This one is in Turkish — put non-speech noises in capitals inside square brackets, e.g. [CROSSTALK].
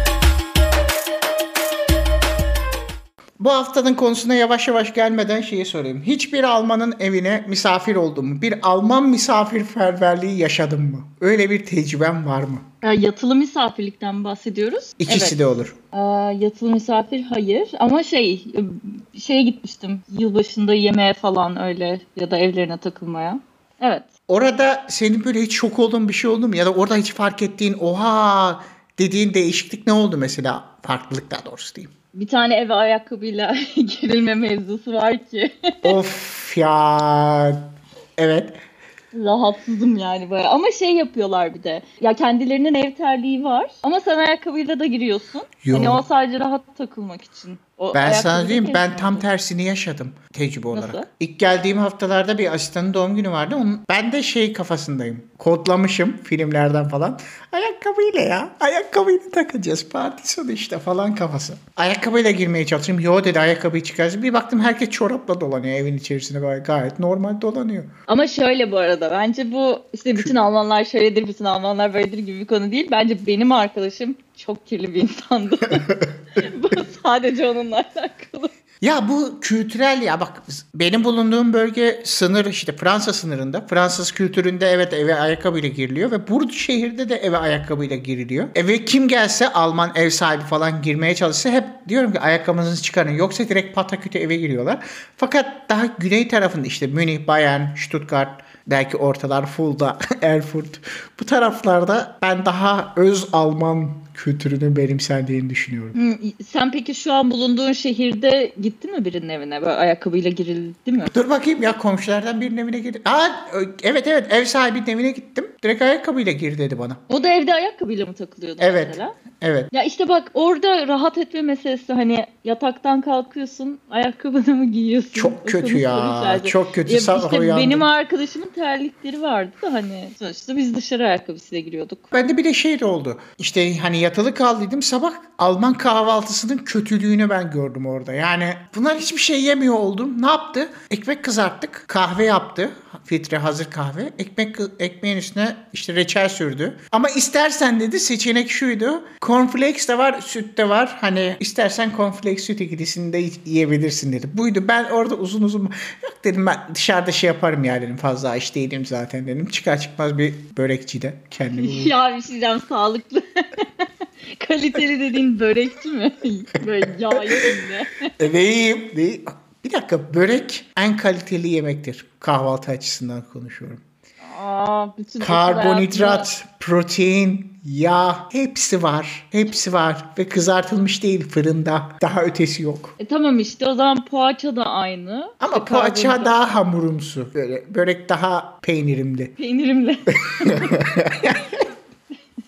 Bu haftanın konusuna yavaş yavaş gelmeden şeyi sorayım. Hiçbir Almanın evine misafir oldun mu? Bir Alman misafirperverliği yaşadın mı? Öyle bir tecrüben var mı? Ya, yatılı misafirlikten bahsediyoruz. İkisi Evet. de olur. Aa, yatılı misafir hayır ama şey şeye gitmiştim yılbaşında yemeğe falan öyle ya da evlerine takılmaya. Evet. Orada senin böyle hiç şok olduğun bir şey oldu mu? Ya da orada hiç fark ettiğin oha dediğin değişiklik ne oldu mesela? Farklılık daha doğrusu diyeyim. Bir tane eve ayakkabıyla [LAUGHS] girilme mevzusu var ki. [LAUGHS] of ya. Evet. Rahatsızım yani böyle. Ama şey yapıyorlar bir de. Ya kendilerinin ev terliği var ama sen ayakkabıyla da giriyorsun. Yo. Hani o sadece rahat takılmak için. O Ben sana diyeyim ben tam tersini yaşadım tecrübe olarak. Nasıl? İlk geldiğim haftalarda bir asistanın doğum günü vardı. Onun, ben de şey kafasındayım. Kodlamışım filmlerden falan. Ayakkabıyla ya. Ayakkabıyla takacağız. Parti sonu işte falan kafası. Ayakkabıyla girmeye çalıştım. Yo dedi ayakkabıyı çıkarsın. Bir baktım herkes çorapla dolanıyor evin içerisinde gayet, gayet normal dolanıyor. Ama şöyle bu arada bence bu işte bütün Almanlar şöyledir, bütün Almanlar böyledir gibi bir konu değil. Bence benim arkadaşım çok kirli bir insandı. [LAUGHS] bu sadece onunla alakalı. Ya bu kültürel ya bak benim bulunduğum bölge sınır işte Fransa sınırında. Fransız kültüründe evet eve ayakkabıyla giriliyor ve Burdu şehirde de eve ayakkabıyla giriliyor. Eve kim gelse Alman ev sahibi falan girmeye çalışsa hep diyorum ki ayakkabınızı çıkarın yoksa direkt pataküte eve giriyorlar. Fakat daha güney tarafında işte Münih, Bayern, Stuttgart belki ortalar Fulda, [LAUGHS] Erfurt bu taraflarda ben daha öz Alman kültürünün benimsendiğini düşünüyorum. Sen peki şu an bulunduğun şehirde gittin mi birinin evine? Böyle ayakkabıyla girildi mi? Dur bakayım ya komşulardan birinin evine girdim. Aa, evet evet ev sahibinin evine gittim. Direkt ayakkabıyla gir dedi bana. O da evde ayakkabıyla mı takılıyordu Evet. mesela? Evet. Ya işte bak orada rahat etme meselesi hani yataktan kalkıyorsun ayakkabını mı giyiyorsun? Çok kötü ya, işareti. çok kötü. Ya işte uyandım. benim arkadaşımın terlikleri vardı da hani sonuçta biz dışarı ayakkabısıyla giriyorduk. Bende bir de şey de oldu. İşte hani yatılı kaldıydım sabah Alman kahvaltısının kötülüğünü ben gördüm orada. Yani bunlar hiçbir şey yemiyor oldum. Ne yaptı? Ekmek kızarttık. Kahve yaptı. Filtre hazır kahve. Ekmek ekmeğin üstüne işte reçel sürdü. Ama istersen dedi seçenek şuydu. Cornflakes de var, süt de var. Hani istersen cornflakes süt ikilisini de yiyebilirsin dedi. Buydu. Ben orada uzun uzun yok dedim ben dışarıda şey yaparım ya dedim. Fazla aç değilim zaten dedim. Çıkar çıkmaz bir börekçide kendimi [LAUGHS] ya bir şey diyeceğim sağlıklı. [LAUGHS] [LAUGHS] Kaliteli dediğin börekçi mi? [LAUGHS] Böyle yağ içinde. Değil, değil. Bir dakika börek en kaliteli yemektir. Kahvaltı açısından konuşuyorum. Aa, bütün Karbonhidrat, protein, yağ hepsi var. Hepsi var ve kızartılmış değil fırında. Daha ötesi yok. E tamam işte o zaman poğaça da aynı. Ama İşte poğaça daha hamurumsu. Böyle börek daha peynirimli. Peynirimle. [LAUGHS]